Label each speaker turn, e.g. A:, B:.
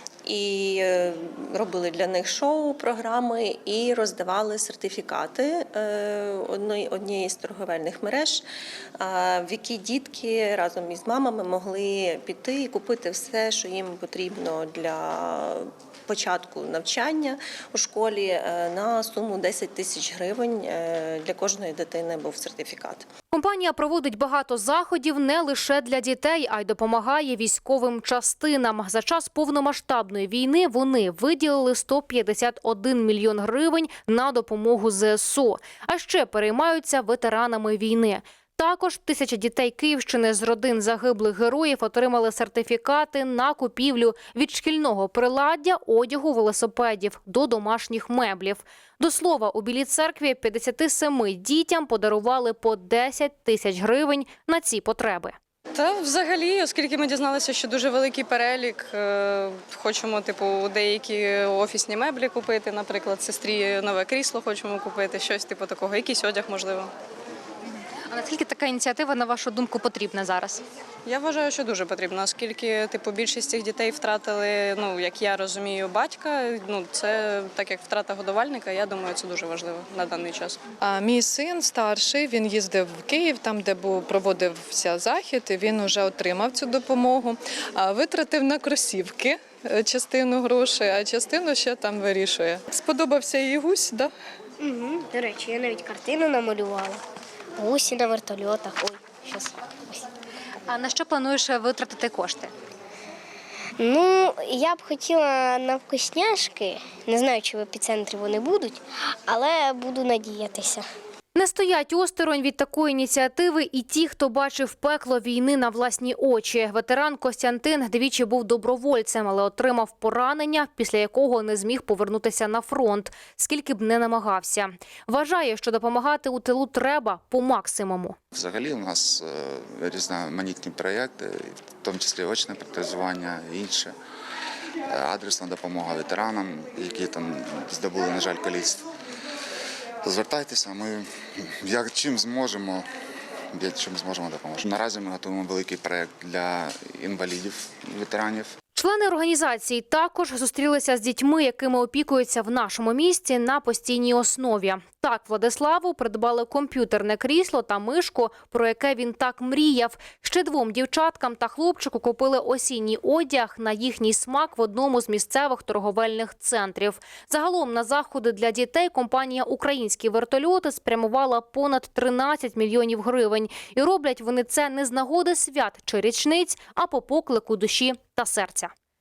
A: І е, робили для них шоу, програми і роздавали сертифікати е, однієї з торговельних мереж, е, в які дітки разом із мамами могли піти і купити все, що їм потрібно для початку навчання у школі е, на суму 10 тисяч гривень. Е, Для кожної дитини був сертифікат.
B: Компанія проводить багато заходів не лише для дітей, а й допомагає військовим частинам. За час повномасштабної війни вони виділили 151 мільйон гривень на допомогу ЗСУ. А ще переймаються ветеранами війни. Також тисяча дітей Київщини з родин загиблих героїв отримали сертифікати на купівлю від шкільного приладдя, одягу, велосипедів до домашніх меблів. До слова, у Білій церкві 57 дітям подарували по 10 тисяч гривень на ці потреби.
C: Та взагалі, оскільки ми дізналися, що дуже великий перелік, е, хочемо, типу, деякі офісні меблі купити, наприклад, сестрі нове крісло хочемо купити, щось типу такого, якийсь одяг, можливо.
B: А наскільки така ініціатива, на вашу думку, потрібна зараз?
C: Я вважаю, що дуже потрібно, оскільки типу більшість цих дітей втратили, ну як я розумію, батька. Ну це так як втрата годувальника. Я думаю, це дуже важливо на даний час.
D: А мій син старший, він їздив в Київ, там, де був проводився захід, і він вже отримав цю допомогу. А витратив на кросівки е, частину грошей, а частину ще там вирішує. Сподобався їй гусь, да?
E: Угу. До речі, я навіть картину намалювала. Гусі на вертольотах. Ой, щас.
B: А на що плануєш витратити кошти?
E: Ну, я б хотіла на вкусняшки. Не знаю, чи в епіцентрі вони будуть, але буду надіятися.
B: Не стоять осторонь від такої ініціативи і ті, хто бачив пекло війни на власні очі. Ветеран Костянтин двічі був добровольцем, але отримав поранення, після якого не зміг повернутися на фронт, скільки б не намагався. Вважає, що допомагати у тилу треба по максимуму.
F: Взагалі у нас е, різноманітні проєкти, в тому числі очне протезування інше. Е, Адресна допомога ветеранам, які там здобули, на жаль, каліцтво. Звертайтеся, ми як чим зможемо, як чим зможемо допоможемо. Наразі ми готуємо великий проект для інвалідів, ветеранів.
B: Члени організації також зустрілися з дітьми, якими опікуються в нашому місті на постійній основі. Так, Владиславу придбали комп'ютерне крісло та мишку, про яке він так мріяв. Ще двом дівчаткам та хлопчику купили осінній одяг на їхній смак в одному з місцевих торговельних центрів. Загалом на заходи для дітей компанія Українські вертольоти спрямувала понад 13 мільйонів гривень. І роблять вони це не з нагоди свят чи річниць, а по поклику душі та серця.